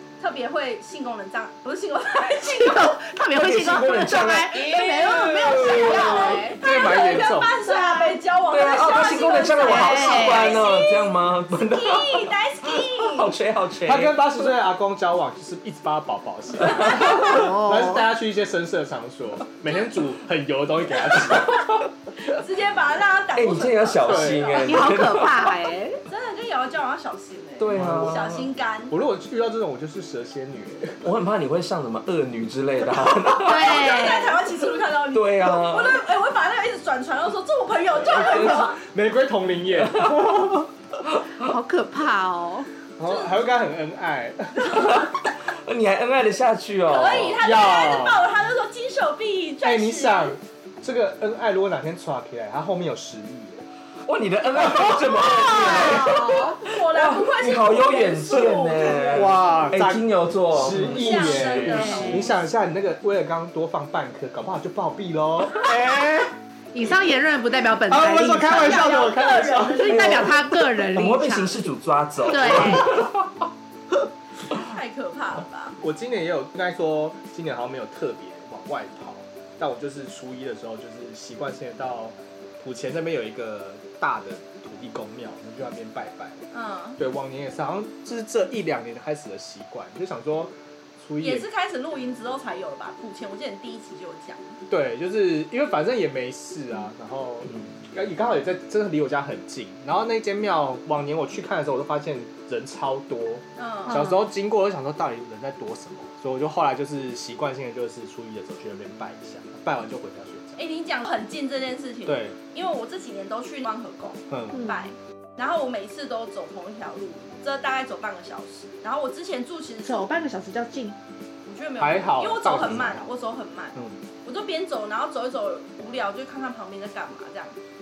特别会性功能障，不是性功能， 性这种特别会性功能障碍，没有没有想到 哎。哦他有这可蛮能严跟重。半岁阿伯交往，对啊，哦，他他需性要功能障碍我好喜欢哦，这样吗？真的，咦，大好好吹好吹。他跟八十岁的阿公交往，就是一直帮他保保险，哦但是带他去一些深色场所，每天煮很油的东西给他吃。直接把他让他打哎、破你手真的要小心哎、你好可 怕哎！真的跟瑶瑶交往要小心哎、对啊，小心肝，我如果遇到这种，我就是蛇仙女。我很怕你会上什么恶女之类的、在台对，湾骑车路看到 你，对啊我都哎、我会把那个一直转传，然后说这我朋友，这我朋友。玫瑰同林眼，好可怕哦！然后还会跟他很恩 爱。你还恩爱的下去哦？可以，他就要开始抱着他，就说金手臂，钻哎、石。你想，这个恩爱如果哪天垮起来，他后面有十亿，哇，你的恩爱没这么恶劣。果然不愧是你好有远见呢！哇哎、大金牛座，嗯十亿吓人耶的！你想一下，你那个威尔刚多放半颗，搞不好就暴毙喽。 哎、以上言论不代表本好，台我立说开哎玩场，笑的，我开玩笑的。就是代表他个人我们会立被刑场。事组抓走。对，太可怕了吧？我今年也有，应该说今年好像没有特别往外跑，但我就是初一的时候，就是习惯性的到土前那边有一个大的土地公庙，我们就去那边拜拜。嗯，对，往年也是，好像就是这一两年开始的习惯，就想说初一也是开始录音之后才有的吧？普前我记得你第一集就有讲，对，就是因为反正也没事啊，然后嗯也刚好也在真的离我家很近，然后那间庙往年我去看的时候，我都发现人超多，嗯，小时候经过我就想说到底人在躲什么，所以我就后来就是习惯性的就是初一的时候去那边拜一下，拜完就回家睡觉。哎、你讲很近这件事情，，对，因为我这几年都去光和宫嗯，嗯拜，然后我每次都走同一条路，这大概走半个小时。然后我之前住其实走半个小时较近，我觉得没有，还好因为我走很慢半，个我走很慢，嗯我就边走，然后走一走无聊，就看看旁边在干嘛这样。